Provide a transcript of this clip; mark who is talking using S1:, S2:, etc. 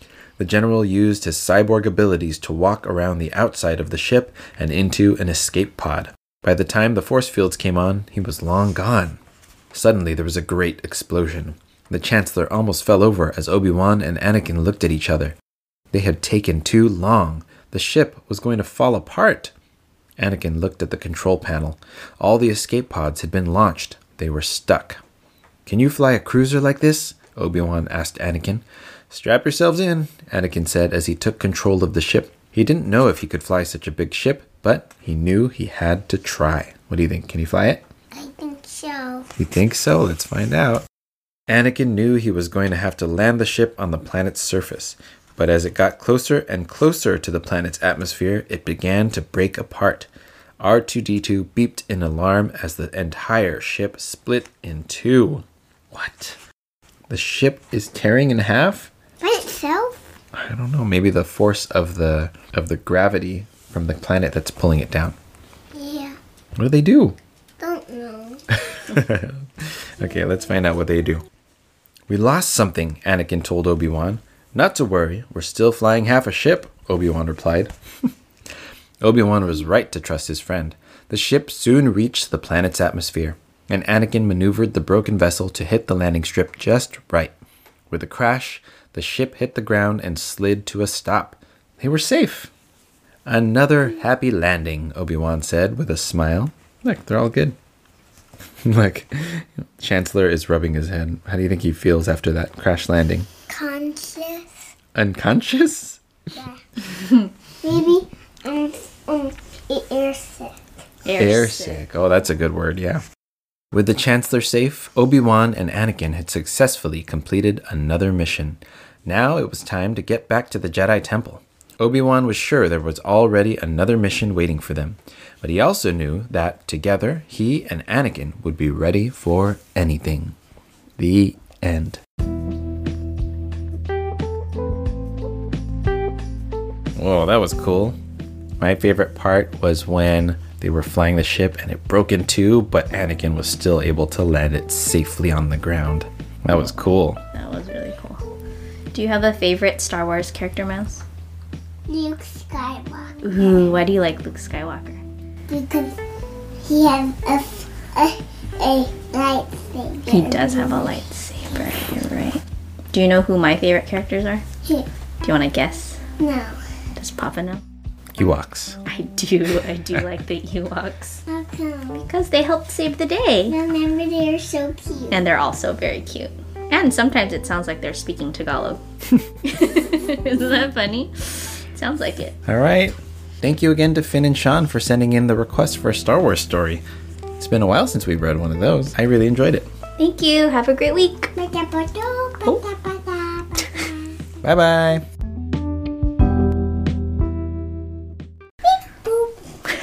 S1: The general used his cyborg abilities to walk around the outside of the ship and into an escape pod. By the time the force fields came on, he was long gone. Suddenly, there was a great explosion. The Chancellor almost fell over as Obi Wan and Anakin looked at each other. They had taken too long. The ship was going to fall apart. Anakin looked at the control panel. All the escape pods had been launched. They were stuck. Can you fly a cruiser like this? Obi Wan asked Anakin. Strap yourselves in, Anakin said as he took control of the ship. He didn't know if he could fly such a big ship, but he knew he had to try. What do you think? Can he fly it?
S2: I think so.
S1: You think so? Let's find out. Anakin knew he was going to have to land the ship on the planet's surface, but as it got closer and closer to the planet's atmosphere, it began to break apart. R2D2 beeped in alarm as the entire ship split in two. What? The ship is tearing in half?
S2: Itself?
S1: I don't know, maybe the force of the of the gravity from the planet that's pulling it down.
S2: Yeah.
S1: What do they do?
S2: Don't know.
S1: Okay, let's find out what they do. We lost something, Anakin told Obi-Wan. Not to worry, we're still flying half a ship, Obi-Wan replied. Obi-Wan was right to trust his friend. The ship soon reached the planet's atmosphere, and Anakin maneuvered the broken vessel to hit the landing strip just right. With a crash, the ship hit the ground and slid to a stop. They were safe. Another happy landing, Obi-Wan said with a smile. Look, they're all good. Look, Chancellor is rubbing his head. How do you think he feels after that crash landing?
S2: Conscious.
S1: Unconscious? Yeah.
S2: Maybe um, um, air sick.
S1: Air sick. Oh, that's a good word, yeah. With the Chancellor safe, Obi-Wan and Anakin had successfully completed another mission. Now it was time to get back to the Jedi Temple. Obi-Wan was sure there was already another mission waiting for them, but he also knew that together he and Anakin would be ready for anything. The end. Whoa, that was cool. My favorite part was when they were flying the ship and it broke in two, but Anakin was still able to land it safely on the ground. That was cool.
S3: That was really cool. Do you have a favorite Star Wars character, Mouse?
S2: Luke Skywalker.
S3: Ooh, why do you like Luke Skywalker?
S2: Because he has a, a, a lightsaber.
S3: He does have a lightsaber. You're right. Do you know who my favorite characters are?
S2: Here.
S3: Do you want to guess?
S2: No.
S3: Does Papa know?
S1: Ewoks.
S3: I do. I do like the Ewoks
S2: How come?
S3: because they helped save the day,
S2: Remember they're so cute.
S3: and they're also very cute. And sometimes it sounds like they're speaking Tagalog. Isn't that funny? Sounds like it.
S1: All right. Thank you again to Finn and Sean for sending in the request for a Star Wars story. It's been a while since we've read one of those. I really enjoyed it.
S3: Thank you. Have a great week.
S2: Oh.
S1: Bye bye.